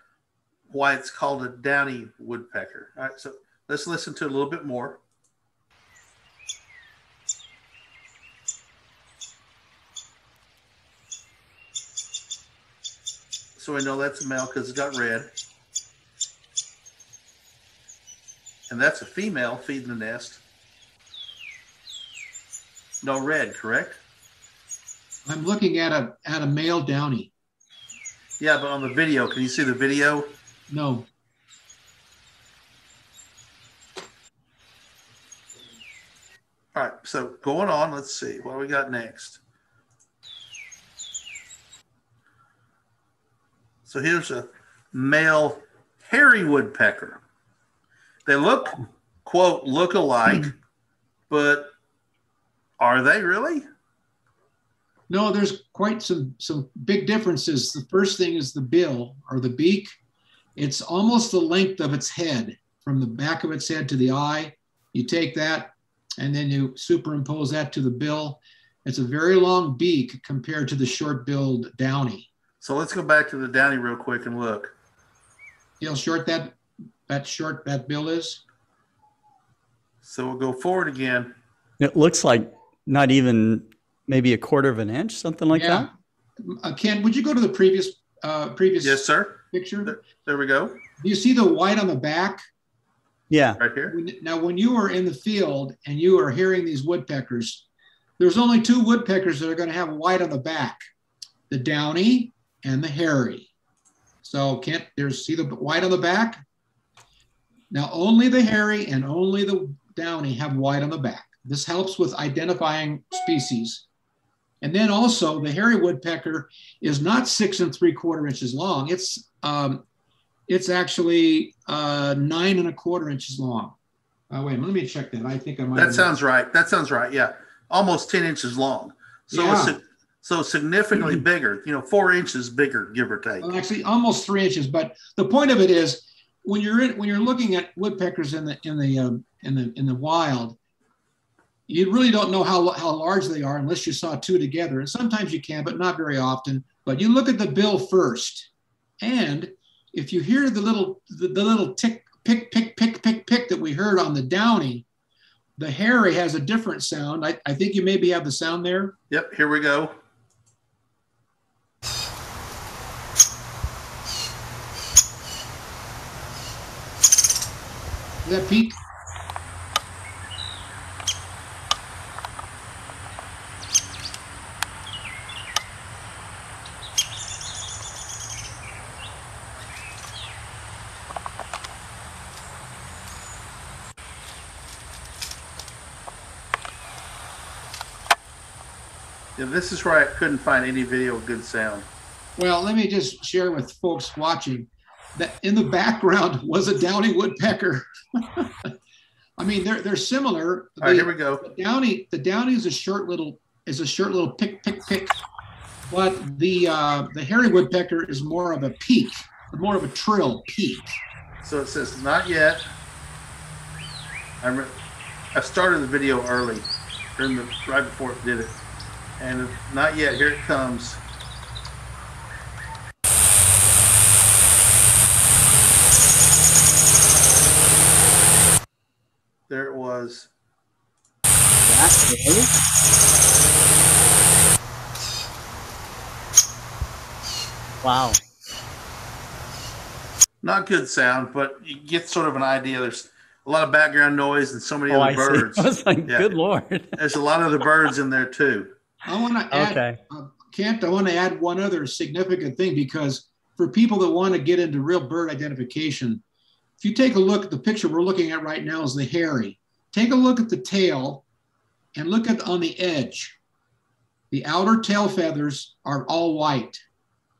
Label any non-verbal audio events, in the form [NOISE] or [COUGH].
why it's called a downy woodpecker. All right, so let's listen to a little bit more. So we know that's a male because it's got red. And that's a female feeding the nest. No red, correct? I'm looking at a at a male downy. Yeah, but on the video, can you see the video? No, All right, so going on, let's see what we got next. So here's a male hairy woodpecker. They look, quote, look alike, [CLEARS THROAT] but are they really? No, there's quite some some big differences. The first thing is the bill or the beak. It's almost the length of its head from the back of its head to the eye. You take that and then you superimpose that to the bill. It's a very long beak compared to the short-billed downy. So let's go back to the downy real quick and look. You know how short that that short that bill is? So we'll go forward again. It looks like not even maybe a quarter of an inch, something like that. Uh, Ken, would you go to the previous uh, previous Yes, sir. picture? There, there we go. Do you see the white on the back? Yeah. Right here. Now, when you are in the field and you are hearing these woodpeckers, there's only two woodpeckers that are going to have white on the back the downy and the hairy. So, can't there's see the white on the back? Now, only the hairy and only the downy have white on the back. This helps with identifying species. And then also, the hairy woodpecker is not six and three quarter inches long. It's um, it's actually uh, nine and a quarter inches long. Uh, wait, let me check that. I think I might. That sounds right. That sounds right. Yeah, almost ten inches long. So Yeah. it's si- so significantly bigger. You know, four inches bigger, give or take. well, actually almost three inches. But the point of it is, when you're in, when you're looking at woodpeckers in the in the um, in the in the wild, you really don't know how how large they are unless you saw two together. And sometimes you can, but not very often. But you look at the bill first, and if you hear the little the, the little tick pick pick pick pick pick that we heard on the downy, the hairy has a different sound. I, I think you maybe have the sound there. Yep. Here we go. Is that peak? Yeah, this is where I couldn't find any video with good sound. Well, let me just share with folks watching that in the background was a downy woodpecker. [LAUGHS] I mean, they're they're similar. All right, The- here we go. the downy the downy is a short little is a short little pick pick pick, but the uh, the hairy woodpecker is more of a peak, more of a trill peak. So it says not yet. I re- I started the video early, the right before it did it, and not yet. Here it comes. There it was. Wow. Not good sound, but you get sort of an idea. There's a lot of background noise and so many Oh, other I birds. see. [LAUGHS] I was like, Yeah. good lord. [LAUGHS] There's a lot of the birds in there too. I want to add Okay. uh, Kent, I want to add one other significant thing because for people that want to get into real bird identification, if you take a look at the picture we're looking at right now is the hairy. Take a look at the tail and look at on the edge. The outer tail feathers are all white.